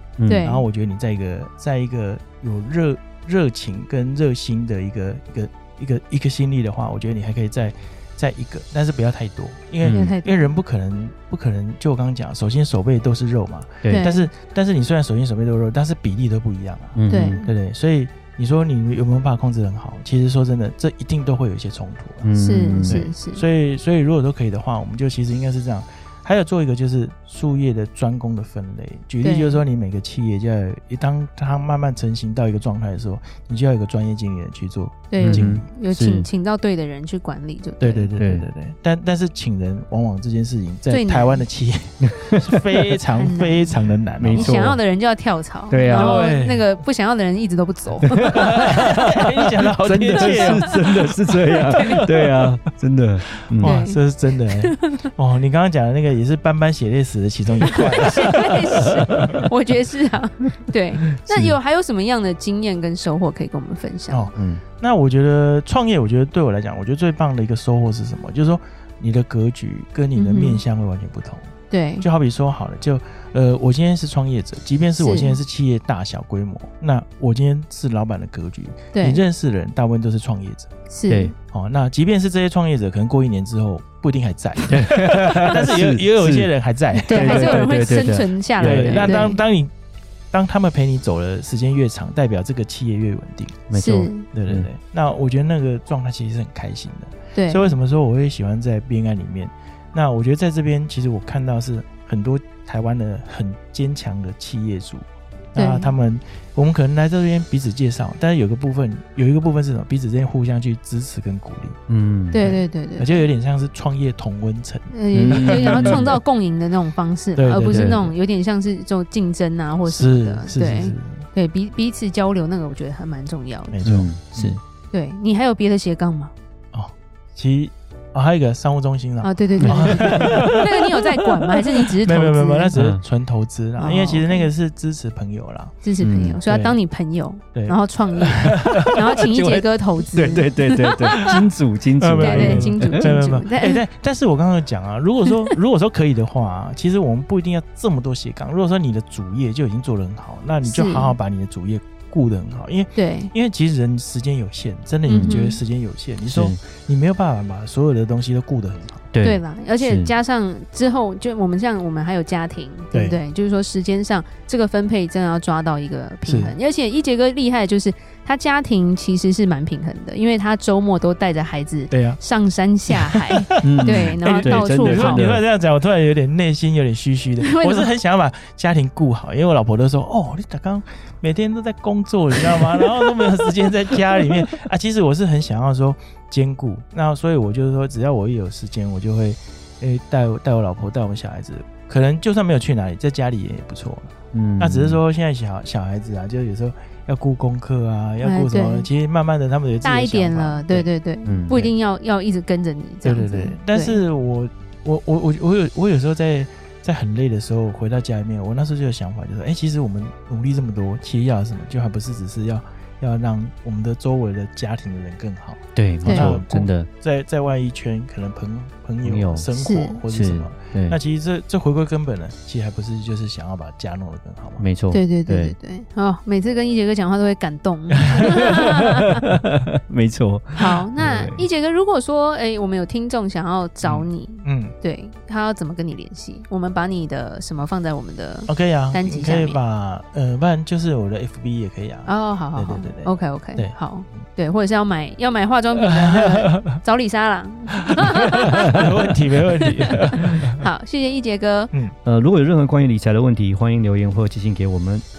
嗯对然后我觉得你在一个在一个有热热情跟热心的一个一个一个一个心力的话，我觉得你还可以再再一个，但是不要太多，因为、嗯因为太因为人不可能不可能，就我刚刚讲，手心手背都是肉嘛。对但是但是你虽然手心手背都是肉，但是比例都不一样啊，嗯对嗯对不对？所以你说你有没有办法控制得很好？其实说真的，这一定都会有一些冲突啊、嗯是嗯是对是，所以，所以如果都可以的话，我们就其实应该是这样。还有做一个就是术业的专攻的分类，举例对就是说，你每个企业就要有一当它慢慢成型到一个状态的时候，你就要有一个专业经理人去做对嗯经理。有是请请到对的人去管理就对对了，对对对对对对。但但是请人往往这件事情最在难台湾的企业 是非常很难非常的难哦，没你错想要的人就要跳槽，对啊然后对那个不想要的人一直都不走， 你讲的好真贴的切哦是。真的是这 样，对啊，真的，嗯哇，对这是真的、欸、哦！你刚刚讲的那个也是斑斑血泪史的其中一块， 是，我觉得是啊，对。 那是有还有什么样的经验跟收获可以跟我们分享？哦嗯那我觉得创业，我觉得对我来讲，我觉得最棒的一个收获是什么？就是说你的格局跟你的嗯哼面向会完全不同。对，就好比说好了，就呃，我今天是创业者，即便是我是现在是企业大小规模，那我今天是老板的格局，对，你认识的人大部分都是创业者。是，哦，那即便是这些创业者，可能过一年之后不一定还在，但是也有是也有一些人还在。对，对还是有人对会对对生对存下来对，的。那当当你当他们陪你走的时间越长，代表这个企业越稳定。没错，是对对对，那我觉得那个状态其实是很开心的。对所以为什么说我会喜欢在 B N I 里面？那我觉得在这边，其实我看到是很多台湾的很坚强的企业主。对啊那他们，我们可能来这边彼此介绍，但是有个部分，有一个部分是什么？彼此之间互相去支持跟鼓励，嗯，对对对对我，觉得有点像是创业同温层。呃，也嗯也想要创造共赢的那种方式嘛，对对而不是对那种有点像是这种竞争啊，或什么是的。是是对是，对，彼彼此交流那个，我觉得还蛮重要的。没错。嗯，是对你还有别的斜杠吗？其啊、还有一个商务中心啦，啊，对对 对，对对对那个你有在管吗？还是你只是投没有没有没有，没有那资只是纯投资啦，嗯因为其实那个是支持朋友啦，支持朋友，嗯所以要对当你朋友，对然后创业，然后请一结果杰哥投资，对对对对对，金主金主，呃没有对没对，有没有金主没金有没有主，没有哎，但但但是我刚刚有讲啊，如果说 如果说可以的话、啊，其实我们不一定要这么多斜杠。如果说你的主业就已经做得很好，那你就是好好把你的主业顾得很好，因为对因为其实人时间有限，真的嗯你哼觉得时间有限，是你说你没有办法把所有的东西都顾得很好，对对啦，而且是加上之后，就我们像我们还有家庭，对不对？就是说时间上这个分配真的要抓到一个平衡。而且一杰哥厉害的就是他家庭其实是蛮平衡的，因为他周末都带着孩子对啊呀、上山下海，嗯对，然后哎对到处真的啊。跑你。突然这样讲，我突然有点内心有点虚虚的为什么。我是很想要把家庭顾好，因为我老婆都说：“哦，你打刚每天都在工作，你知道 吗？然后都没有时间在家里面 啊。”其实我是很想要说兼顾，那所以我就是说，只要我一有时间，我就会诶带我带我老婆带我们小孩子，可能就算没有去哪里，在家里也不错。嗯那只是说现在小小孩子啊，就是有时候要顾功课啊，要顾什哎对么，其实慢慢的他们有自己的大一点想法了，对。对对，嗯不一定要要一直跟着你这对样对子。对，但是我我我我我有我有时候在在很累的时候回到家里面，我那时候就有想法，就是哎、诶其实我们努力这么多，其实要什么，就还不是只是要要让我们的周围的家庭的人更好，对，没对错，真的在在外一圈可能朋朋朋友友生是活或者是什么，，对那，其实这这回归根本呢，其实还不是就是想要把家弄得更好嘛。没错，对对对对对，哦，每次跟一杰哥讲话都会感动。 没错， 好，那对一杰哥，如果说哎、我们有听众想要找你，嗯对他要怎么跟你联系？我们把你的什么放在我们的，OK 啊，单集你下可以面把呃，不然就是我的 FB 也可以啊。哦，好好好，对对对对 o k OK，对好，对，或者是要买要买化妆品的那 个找李莎啦。 没问题，没问题。好，谢谢一杰哥。呃，如果有任何关于理财的问题，欢迎留言或寄信给我们，